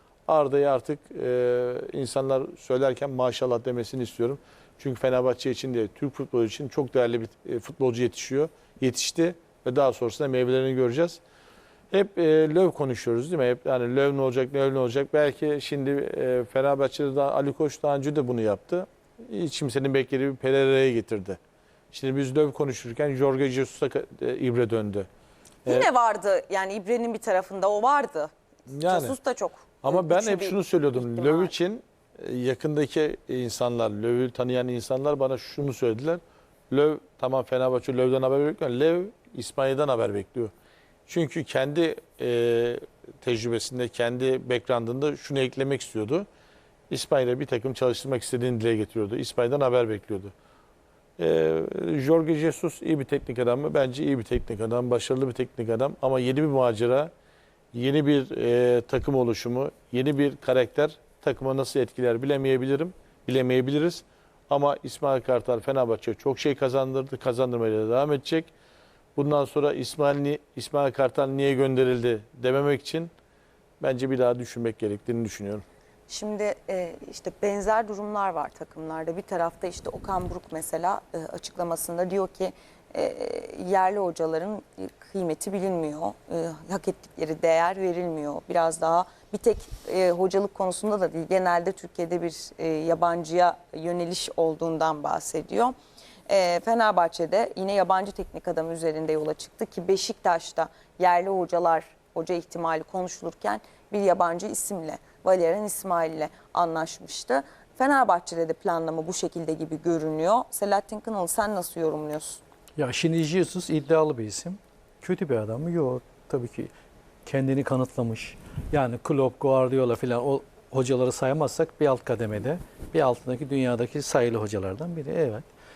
Arda'yı artık e, insanlar söylerken maşallah demesini istiyorum. Çünkü Fenerbahçe için de Türk futbolu için çok değerli bir e, futbolcu yetişiyor. Yetişti ve daha sonrasında meyvelerini göreceğiz. Hep e, Löw konuşuyoruz değil mi? Hep yani Löw ne olacak, Löw ne olacak? Belki şimdi e, Fenerbahçe'de de Ali Koç daha önce de bunu yaptı. Hiç kimsenin beklediği bir Pereira'ya getirdi. Şimdi biz Löw konuşurken Jorge Jesus'a e, ibre döndü. Yine vardı yani İbre'nin bir tarafında o vardı. Yani Jesus da çok ama ben hep şunu söylüyordum. ihtimal. Löw için e, yakındaki insanlar, Löw'ü tanıyan insanlar bana şunu söylediler. Löw tamam Fenerbahçe Löw'den haber bekliyor. Löw İspanya'dan haber bekliyor. Çünkü kendi e, tecrübesinde, kendi background'ında şunu eklemek istiyordu. İspanya'da bir takım çalıştırmak istediğini dile getiriyordu. İspanya'dan haber bekliyordu. E, Jorge Jesus iyi bir teknik adam mı? Bence iyi bir teknik adam, başarılı bir teknik adam. Ama yeni bir macera, yeni bir e, takım oluşumu, yeni bir karakter takıma nasıl etkiler bilemeyebilirim, bilemeyebiliriz. Ama İsmail Kartal Fenerbahçe çok şey kazandırdı, kazandırmaya da devam edecek. Bundan sonra İsmail, İsmail Kartal niye gönderildi dememek için bence bir daha düşünmek gerektiğini düşünüyorum. Şimdi e, işte benzer durumlar var takımlarda. Bir tarafta işte Okan Buruk mesela e, açıklamasında diyor ki e, yerli hocaların kıymeti bilinmiyor. E, hak ettikleri değer verilmiyor. Biraz daha bir tek e, hocalık konusunda da değil. Genelde Türkiye'de bir e, yabancıya yöneliş olduğundan bahsediyor. E, Fenerbahçe'de yine yabancı teknik adam üzerinde yola çıktı ki Beşiktaş'ta yerli hocalar hoca ihtimali konuşulurken bir yabancı isimle Valerian İsmail'le anlaşmıştı. Fenerbahçe'de de planlama bu şekilde gibi görünüyor. Selahattin Kınalı sen nasıl yorumluyorsun? Ya şimdi Jesus iddialı bir isim. Kötü bir adam mı? Yok. Tabii ki kendini kanıtlamış. Yani Klopp, Guardiola falan o hocaları saymazsak bir alt kademede, bir altındaki dünyadaki sayılı hocalardan biri. Evet.